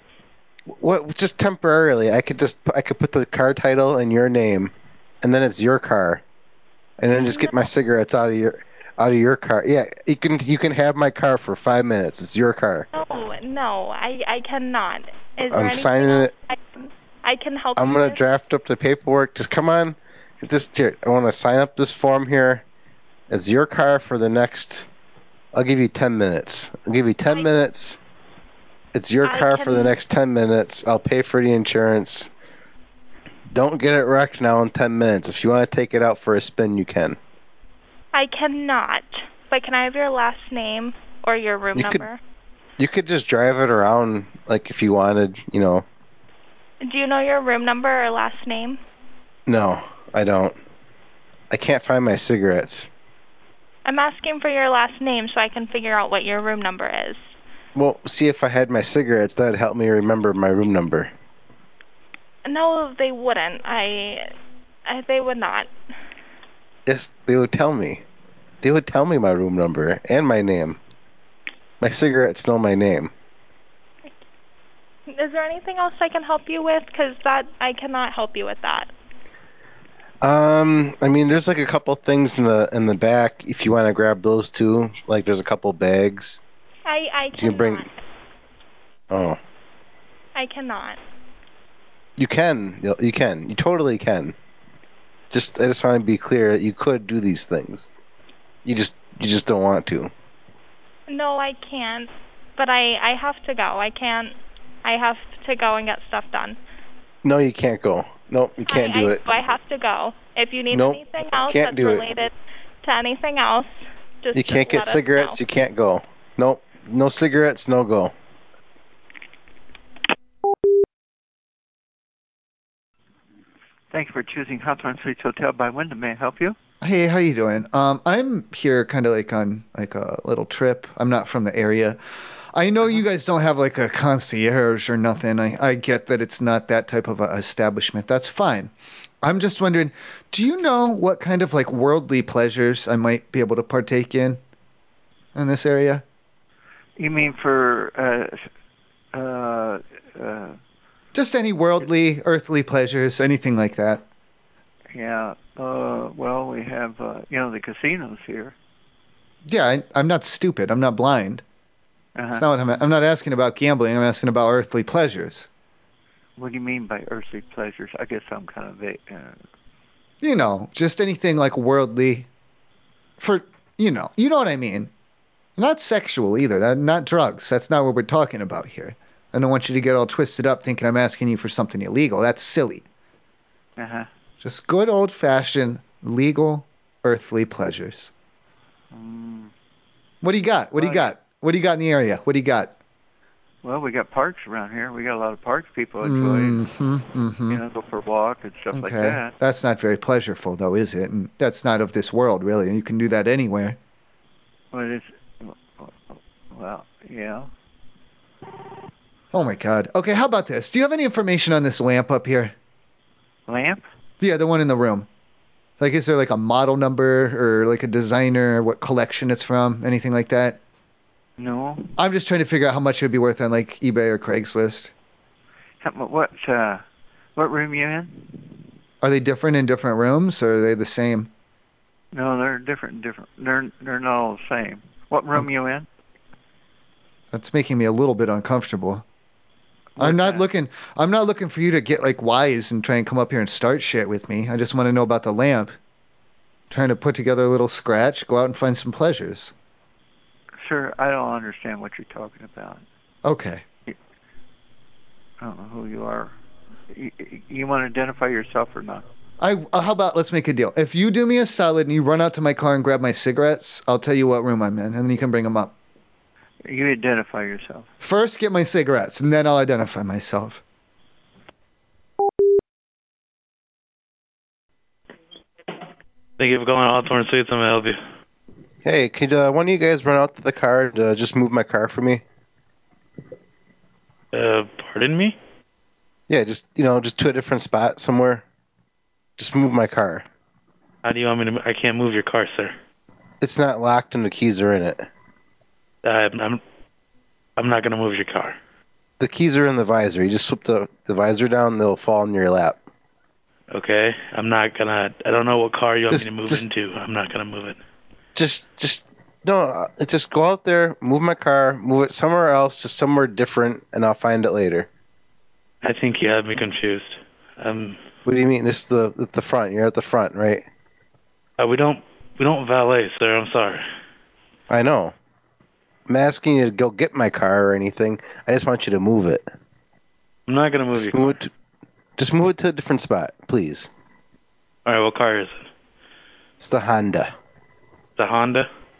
what just temporarily I could just I could put the car title and your name and then it's your car and then just get my cigarettes out of your out of your car. Yeah, you can you can have my car for 5 minutes. It's your car. No, no, I I cannot. Is there I'm anything signing else it. I can, I can help I'm you going to with? draft up the paperwork. Just come on. Just here. I want to sign up this form here. It's your car for the next I'll give you 10 minutes. I'll give you 10 I- minutes. It's your I car for the can- next 10 minutes. I'll pay for the insurance. Don't get it wrecked now in 10 minutes. If you want to take it out for a spin, you can. I cannot. But can I have your last name or your room You could- number? You could just drive it around, like, if you wanted, you know. Do you know your room number or last name? No, I don't. I can't find my cigarettes. I'm asking for your last name so I can figure out what your room number is. Well, see if I had my cigarettes. That'd help me remember my room number. No, they wouldn't. I, I they would not. Yes, they would tell me. They would tell me my room number and my name. My cigarettes know my name. Is there anything else I can help you with? Because that I cannot help you with that. Um, I mean, there's like a couple things in the in the back. If you want to grab those too, like there's a couple bags. I I You can cannot. bring. Oh, I cannot. you can. You- You can. You totally can. Just I just want to be clear that you could do these things. You just you just don't want to. No, I can't. But I I have to go. I can't. I have to go and get stuff done. No, you can't go. Nope, you can't I, do I, it. I have to go. If you need Nope, anything else can't that's do it. related to anything else, just You can't just get let us cigarettes. know. You can't go. Nope. No cigarettes. No go. Thank you for choosing Hawthorne Suites Hotel by Wyndham. May I help you? Hey, how you doing? Um, I'm here kind of like on like a little trip. I'm not from the area. I know you guys don't have like a concierge or nothing. I, I get that it's not that type of a establishment. That's fine. I'm just wondering, do you know what kind of like worldly pleasures I might be able to partake in in this area? You mean for uh, uh, uh, Just any worldly, earthly pleasures, anything like that. yeah? Uh, well, we have uh, you know the casinos here. Yeah, I, I'm not stupid. I'm not blind. That's Uh-huh. not what I'm. I'm not asking about gambling. I'm asking about earthly pleasures. What do you mean by earthly pleasures? I guess I'm kind of a, uh, you know, just anything like worldly for you know, you know what I mean. Not sexual either. That not drugs. That's not what we're talking about here. I don't want you to get all twisted up thinking I'm asking you for something illegal. That's silly. uh-huh. Just good old fashioned legal earthly pleasures. Mm, What do you got? What do you Right. got? What do you got in the area? What do you got? well, we got parks around here. We got a lot of parks people enjoy. Mm-hmm, mm-hmm. You know, go for a walk and stuff like okay. that. That's not very pleasureful though, is it? And that's not of this world really. You can do that anywhere. Well, it's well, yeah. Oh my god. Okay, how about this? Do you have any information on this lamp up here? Lamp? Yeah, the one in the room. Like, is there like a model number or like a designer, what collection it's from, anything like that? No. I'm just trying to figure out how much it would be worth on like eBay or Craigslist. How- What uh, what room you in? Are they different in different rooms or are they the same? No, they're different. Different. They're they're not all the same. What room you in? That's making me a little bit uncomfortable. I'm not Okay. looking I'm not looking for you to get like wise and try and come up here and start shit with me. I just want to know about the lamp. Trying to put together a little scratch, go out and find some pleasures. Sir, I don't understand what you're talking about. Okay. I don't know who you are. You, you want to identify yourself or not? I uh, how about let's make a deal. If you do me a solid and you run out to my car and grab my cigarettes, I'll tell you what room I'm in, and then you can bring them up. You identify yourself. First, get my cigarettes, and then I'll identify myself. Thank you for calling Hawthorne Suites. I'm gonna help you. Hey, could uh, one of you guys run out to the car and uh, just move my car for me? Uh, pardon me? Yeah, just you know, just to a different spot somewhere. Just move my car. How do you want me to? I can't move your car, sir. It's not locked and the keys are in it. I'm I'm, I'm not gonna move your car. The keys are in the visor. You just flip the, the visor down, they'll fall in your lap. Okay? I'm not gonna. I don't know what car you want Just- me to move just- into. I'm not gonna move it. Just just no, uh, just go out there, move my car, move it somewhere else, just somewhere different, and I'll find it later. I think you have me confused. Um, What do you mean? It's the at the front. You're at the front, right? uh, we don't we don't valet, sir. I'm sorry. I know. I'm asking you to go get my car or anything. I just want you to move it. I'm not gonna move your. Just move it, to, Just move it to a different spot, please. All right, what car is it? It's the Honda. The Honda?